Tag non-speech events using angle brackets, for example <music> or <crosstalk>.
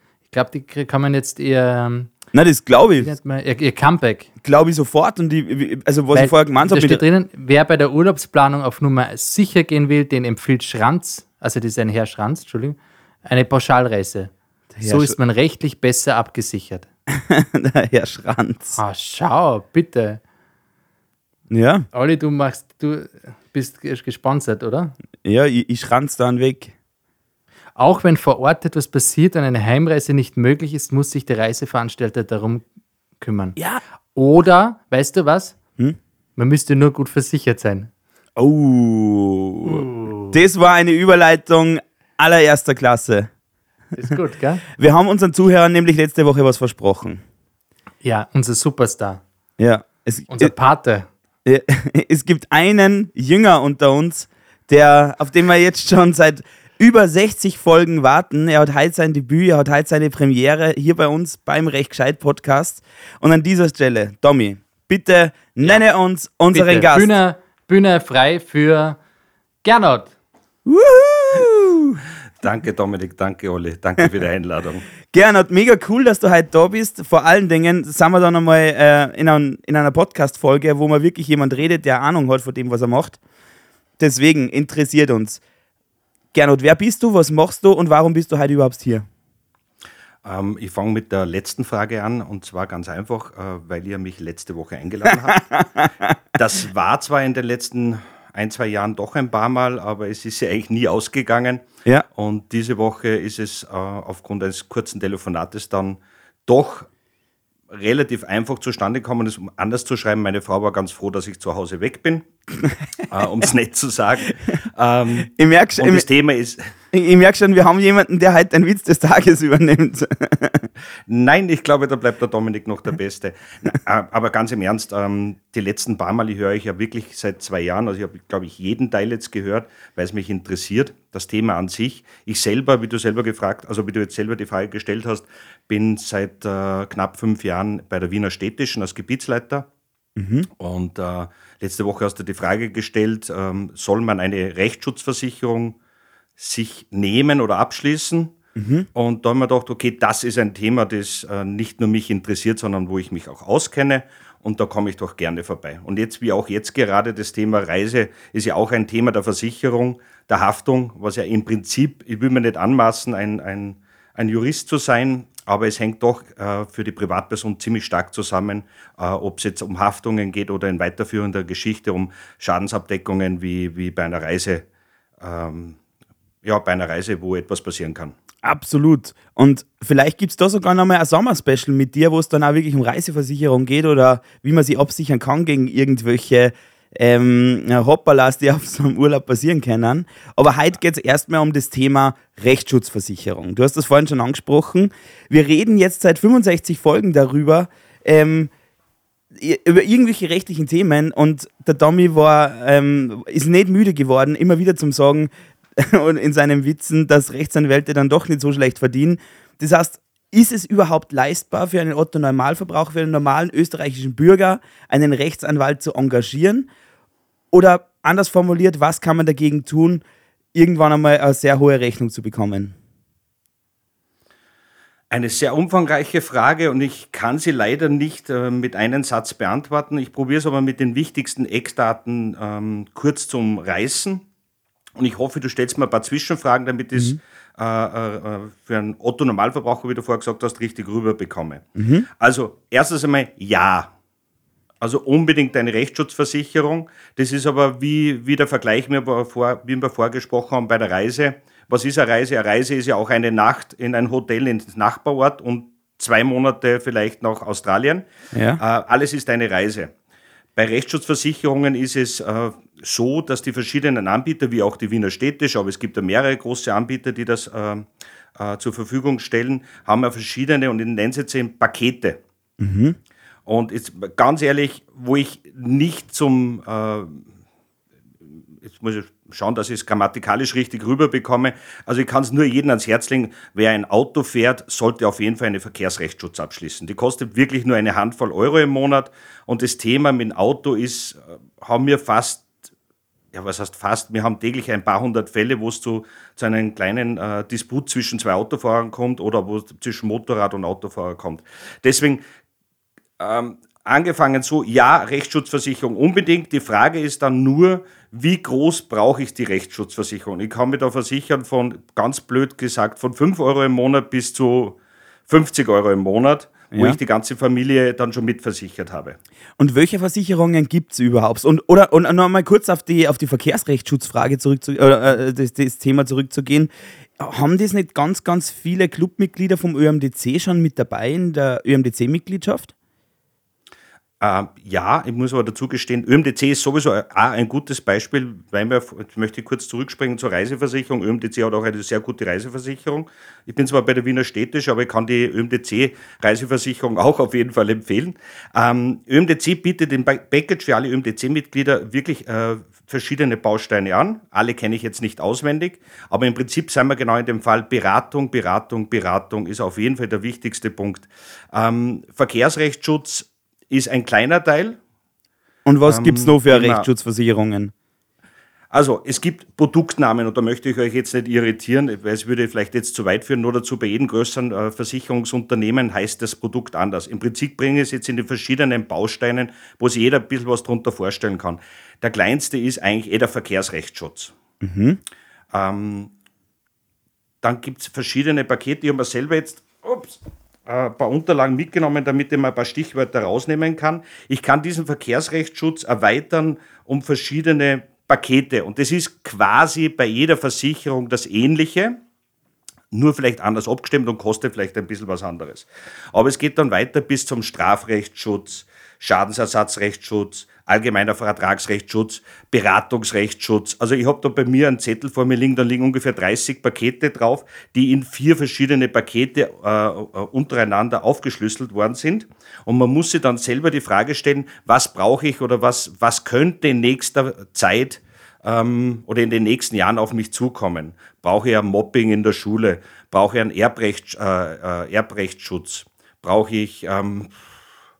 ich glaube, die kann man jetzt eher, ähm, Nein, das glaube ich. man, ihr, ihr Comeback. Glaube ich sofort. Und die, also was Weil ich vorher gemeint da habe, steht drinnen, wer bei der Urlaubsplanung auf Nummer sicher gehen will, den empfiehlt Schranz, also das ist ein Herr Schranz, Entschuldigung, eine Pauschalreise. So ist man rechtlich besser abgesichert. <laughs> der Herr Schranz. Ah, schau, bitte. Ja, Olli, du machst, du bist ges- gesponsert, oder? ja, ich, ich schranz dann weg. Auch wenn vor Ort etwas passiert und eine Heimreise nicht möglich ist, muss sich der Reiseveranstalter darum kümmern. Ja. Oder, weißt du was? Hm? Man müsste nur gut versichert sein. Oh. Das war eine Überleitung allererster Klasse. Ist gut, gell? <laughs> Wir haben unseren Zuhörern nämlich letzte Woche was versprochen. Ja, unser Superstar, Ja. Es, unser Pate. <laughs> es gibt einen Jünger unter uns, der, auf den wir jetzt schon seit über 60 Folgen warten. Er hat heute sein Debüt, er hat heute seine Premiere hier bei uns beim Recht Gescheit Podcast. Und an dieser Stelle, Tommy, bitte nenne uns unseren Bitte, Gast. Bühne, Bühne frei für Gernot. Danke Dominik, danke Olli, danke für die Einladung. <laughs> Gernot, mega cool, dass du heute da bist. Vor allen Dingen sind wir dann einmal äh, in, ein, in einer Podcast-Folge, wo mal wirklich jemand redet, der Ahnung hat von dem, was er macht. Deswegen interessiert uns. Gernot, wer bist du, was machst du und warum bist du heute überhaupt hier? Ähm, ich fange mit der letzten Frage an und zwar ganz einfach, äh, weil ihr mich letzte Woche eingeladen habt. <laughs> Das war zwar in den letzten ein, zwei Jahren doch ein paar Mal, aber es ist ja eigentlich nie ausgegangen. Ja. Und diese Woche ist es äh, aufgrund eines kurzen Telefonates dann doch relativ einfach zustande gekommen, es um anders zu schreiben. Meine Frau war ganz froh, dass ich zu Hause weg bin, <laughs> äh, um es nett zu sagen. Ähm, Ich merke schon, und das Thema ist, ich merk schon, wir haben jemanden, der heute den Witz des Tages <laughs> übernimmt. Nein, ich glaube, da bleibt der Dominik noch der Beste. Äh, aber ganz im Ernst, ähm, die letzten paar Mal, ich höre ich ja wirklich seit zwei Jahren, also ich habe, glaube ich, jeden Teil jetzt gehört, weil es mich interessiert, das Thema an sich. Ich selber, wie du selber gefragt, also wie du jetzt selber die Frage gestellt hast, bin seit äh, knapp fünf Jahren bei der Wiener Städtischen als Gebietsleiter. Und äh, letzte Woche hast du die Frage gestellt, ähm, soll man eine Rechtsschutzversicherung sich nehmen oder abschließen? Und da haben wir gedacht, okay, das ist ein Thema, das äh, nicht nur mich interessiert, sondern wo ich mich auch auskenne. Und da komme ich doch gerne vorbei. Und jetzt, wie auch jetzt gerade, das Thema Reise ist ja auch ein Thema der Versicherung, der Haftung, was ja im Prinzip, ich will mir nicht anmaßen, ein, ein, ein Jurist zu sein, aber es hängt doch äh, für die Privatperson ziemlich stark zusammen, äh, ob es jetzt um Haftungen geht oder in weiterführender Geschichte um Schadensabdeckungen wie, wie bei einer Reise, ähm, ja, bei einer Reise, wo etwas passieren kann. Absolut. Und vielleicht gibt es da sogar noch mal ein Sommer-Special mit dir, wo es dann auch wirklich um Reiseversicherung geht oder wie man sie absichern kann gegen irgendwelche ähm, Hoppalas, <laughs> die auf so einem Urlaub passieren können. Aber heute geht es erstmal um das Thema Rechtsschutzversicherung. Du hast das vorhin schon angesprochen. Wir reden jetzt seit 65 Folgen darüber, ähm, über irgendwelche rechtlichen Themen und der Tommy war, ähm, ist nicht müde geworden, immer wieder zum Sagen <laughs> und in seinen Witzen, dass Rechtsanwälte dann doch nicht so schlecht verdienen. Das heißt, ist es überhaupt leistbar für einen Otto Normalverbraucher, für einen normalen österreichischen Bürger, einen Rechtsanwalt zu engagieren? Oder anders formuliert, was kann man dagegen tun, irgendwann einmal eine sehr hohe Rechnung zu bekommen? Eine sehr umfangreiche Frage und ich kann sie leider nicht äh, mit einem Satz beantworten. Ich probiere es aber mit den wichtigsten Eckdaten ähm, kurz zu umreißen. Und ich hoffe, du stellst mir ein paar Zwischenfragen, damit ich es äh, äh, für einen Otto-Normalverbraucher, wie du vorher gesagt hast, richtig rüber bekomme. Also, erstens einmal ja. Also unbedingt eine Rechtsschutzversicherung. Das ist aber wie, wie der Vergleich, wie wir, vor, wie wir vorgesprochen haben bei der Reise. Was ist eine Reise? Eine Reise ist ja auch eine Nacht in ein Hotel ins Nachbarort und zwei Monate vielleicht nach Australien. Ja. Äh, alles ist eine Reise. Bei Rechtsschutzversicherungen ist es äh, so, dass die verschiedenen Anbieter, wie auch die Wiener Städtische, aber es gibt ja mehrere große Anbieter, die das äh, äh, zur Verfügung stellen, haben ja verschiedene und es jetzt eben Pakete. Und jetzt ganz ehrlich, wo ich nicht zum, äh, jetzt muss ich schauen, dass ich es grammatikalisch richtig rüberbekomme. Also ich kann es nur jedem ans Herz legen, wer ein Auto fährt, sollte auf jeden Fall einen Verkehrsrechtsschutz abschließen. Die kostet wirklich nur eine Handvoll Euro im Monat und das Thema mit dem Auto ist, äh, haben wir fast ja, was heißt fast, wir haben täglich ein paar hundert Fälle, wo es zu, zu einem kleinen äh, Disput zwischen zwei Autofahrern kommt oder wo es zwischen Motorrad und Autofahrer kommt. Deswegen ähm, angefangen so, ja, Rechtsschutzversicherung unbedingt. Die Frage ist dann nur, wie groß brauche ich die Rechtsschutzversicherung? Ich kann mir da versichern von, ganz blöd gesagt, von 5 Euro im Monat bis zu 50 Euro im Monat, wo ja. ich die ganze Familie dann schon mitversichert habe. Und welche Versicherungen gibt es überhaupt? Und, oder, und noch mal kurz auf die, auf die Verkehrsrechtsschutzfrage zurückzu, oder, äh, das, das Thema zurückzugehen. Haben das nicht ganz, ganz viele Clubmitglieder vom ÖMDC schon mit dabei in der ÖMDC-Mitgliedschaft? Äh, ja, ich muss aber dazu gestehen, ÖMDC ist sowieso auch ein gutes Beispiel, weil wir, jetzt möchte ich kurz zurückspringen zur Reiseversicherung. ÖMDC hat auch eine sehr gute Reiseversicherung. Ich bin zwar bei der Wiener Städtisch, aber ich kann die ÖMDC-Reiseversicherung auch auf jeden Fall empfehlen. Ähm, ÖMDC bietet im Package für alle ÖMDC-Mitglieder wirklich äh, verschiedene Bausteine an. Alle kenne ich jetzt nicht auswendig, aber im Prinzip sind wir genau in dem Fall Beratung, Beratung, Beratung ist auf jeden Fall der wichtigste Punkt. Ähm, Verkehrsrechtsschutz ist ein kleiner Teil. Und was ähm, gibt es noch für genau. Rechtsschutzversicherungen? Also, es gibt Produktnamen und da möchte ich euch jetzt nicht irritieren, weil es würde vielleicht jetzt zu weit führen. Nur dazu, bei jedem größeren äh, Versicherungsunternehmen heißt das Produkt anders. Im Prinzip bringe ich es jetzt in den verschiedenen Bausteinen, wo sich jeder ein bisschen was darunter vorstellen kann. Der kleinste ist eigentlich eh der Verkehrsrechtsschutz. Mhm. Ähm, dann gibt es verschiedene Pakete, die haben wir selber jetzt ups, ein paar Unterlagen mitgenommen, damit ich mal ein paar Stichwörter rausnehmen kann. Ich kann diesen Verkehrsrechtsschutz erweitern um verschiedene Pakete. Und das ist quasi bei jeder Versicherung das Ähnliche, nur vielleicht anders abgestimmt und kostet vielleicht ein bisschen was anderes. Aber es geht dann weiter bis zum Strafrechtsschutz, Schadensersatzrechtsschutz, allgemeiner Vertragsrechtsschutz, Beratungsrechtsschutz. Also ich habe da bei mir einen Zettel vor mir liegen, da liegen ungefähr 30 Pakete drauf, die in vier verschiedene Pakete äh, äh, untereinander aufgeschlüsselt worden sind. Und man muss sich dann selber die Frage stellen, was brauche ich oder was, was könnte in nächster Zeit ähm, oder in den nächsten Jahren auf mich zukommen? Brauche ich ein Mobbing in der Schule? Brauche ich einen Erbrecht, äh, äh, Erbrechtsschutz? Brauche ich... Ähm,